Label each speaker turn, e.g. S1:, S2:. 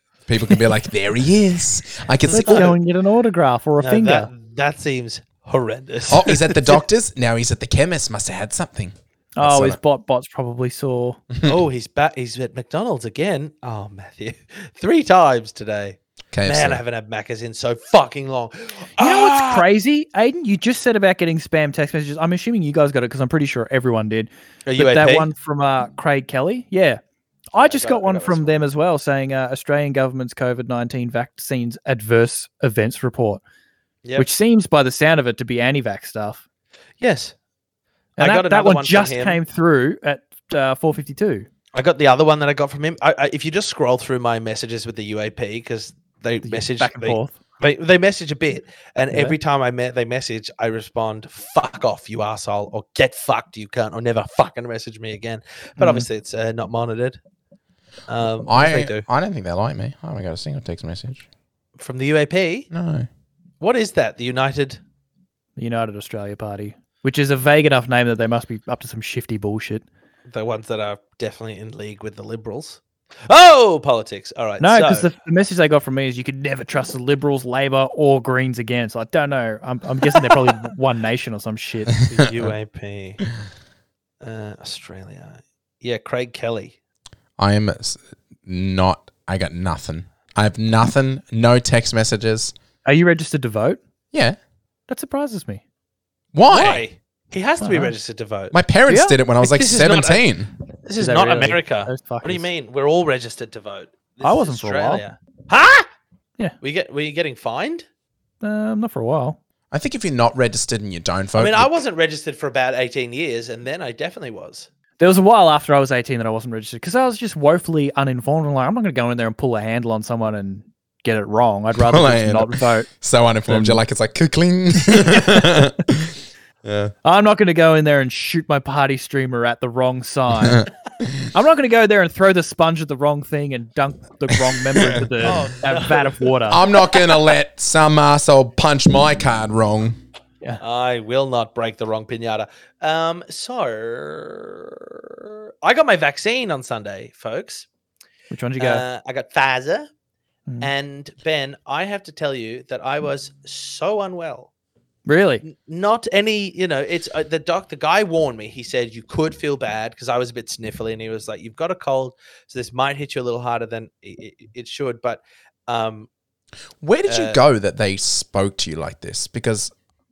S1: people can be like, there he is. I can see.
S2: Let's go and get an autograph or a
S3: No,
S2: finger.
S3: Uh, That, that seems horrendous.
S1: Oh, he's at the doctor's. Now he's at the chemist. Must have had something. That's
S2: oh,
S1: on
S2: his
S1: it.
S2: bot bots probably saw.
S3: oh, he's back. He's at McDonald's again. Oh, Matthew, three times today.
S1: KFC.
S3: Man, I haven't had Macca's in so fucking long.
S2: You know
S3: Ah!
S2: what's crazy, Aiden? You just said about getting spam text messages. I'm assuming you guys got it because I'm pretty sure everyone did.
S3: Are you
S2: But that
S3: AP?
S2: one from uh, Craig Kelly, yeah. I just
S3: got- I
S2: got one
S3: got this
S2: from them as well saying uh, Australian government's COVID 19 vaccines adverse events report,
S3: Yep.
S2: which seems by the sound of it to be anti vax stuff.
S3: Yes, I
S2: And that,
S3: got
S2: that
S3: another
S2: one,
S3: one from
S2: just
S3: him.
S2: came through at uh, 452.
S3: I got the other one that I got from him. I, I, if you just scroll through my messages with the UAP because they message
S2: back and
S3: they,
S2: forth.
S3: They, they message a bit, and
S2: Yeah.
S3: every time I met they message, I respond "fuck off, you asshole," or "get fucked, you cunt," or "never fucking message me again." But
S2: Mhm.
S3: obviously, it's uh, not monitored. Um, what do they
S1: I,
S3: do
S1: I don't think they like me. I haven't got a single text message.
S3: from the UAP.
S1: No.
S3: What is that? The United?
S2: The United Australia Party, which is a vague enough name that they must be up to some shifty bullshit.
S3: The ones that are definitely in league with the Liberals. Oh, politics. All right.
S2: No,
S3: so-
S2: because the, the message they got from me is you could never trust the Liberals, Labor, or Greens again. So I don't know. I'm, I'm guessing they're probably one nation or some shit.
S3: The UAP. Uh, Australia. Yeah, Craig Kelly.
S1: I am s- not. I got nothing. I have nothing. No text messages.
S2: Are you registered to vote?
S1: Yeah.
S2: That surprises me.
S1: Why?
S3: He has to be
S2: Wow.
S3: registered to vote.
S1: My parents
S2: Yeah.
S1: did it when I was like
S3: This is not a-
S1: 17.
S3: this is
S2: They
S3: not
S2: really-
S3: America.
S2: those
S3: What do you
S2: fuckers.
S3: mean? We're all registered to vote. This
S2: I
S3: is
S2: wasn't for a while.
S3: Australia. Huh?
S2: Yeah.
S3: We get were you getting fined?
S2: Um, not for a while.
S1: I think if you're not registered and you don't vote,
S3: I mean,
S1: you-
S3: I wasn't registered for about 18 years and then I definitely was.
S2: There was a while after I was 18 that I wasn't registered because I was just woefully uninformed. I'm like, I'm not going to go in there and pull a handle on someone and get it wrong. I'd rather
S1: Pull a
S2: just
S1: handle.
S2: not vote.
S1: so uninformed. You're like, it's like cooking. yeah.
S2: I'm not going to go in there and shoot my party streamer at the wrong sign. I'm not going to go there and throw the sponge at the wrong thing and dunk the wrong member into the
S3: Oh,
S2: that vat of water.
S1: I'm not going to let some arsehole punch my card wrong.
S3: I will not break the wrong pinata. Um, so I got my vaccine on Sunday, folks.
S2: Which one did you go?
S3: Uh, I got Pfizer.
S1: Mm-hmm.
S2: Mhm.
S3: And Ben, I have to tell you that I was so unwell.
S2: really?
S3: N- Not any, you know, it's uh, the doc, the guy warned me. He said you could feel bad because I was a bit sniffly and he was like, you've got a cold. So this might hit you a little harder than it, it should. But um,
S1: Where did you
S3: Uh,
S1: go that they spoke to you like this? Because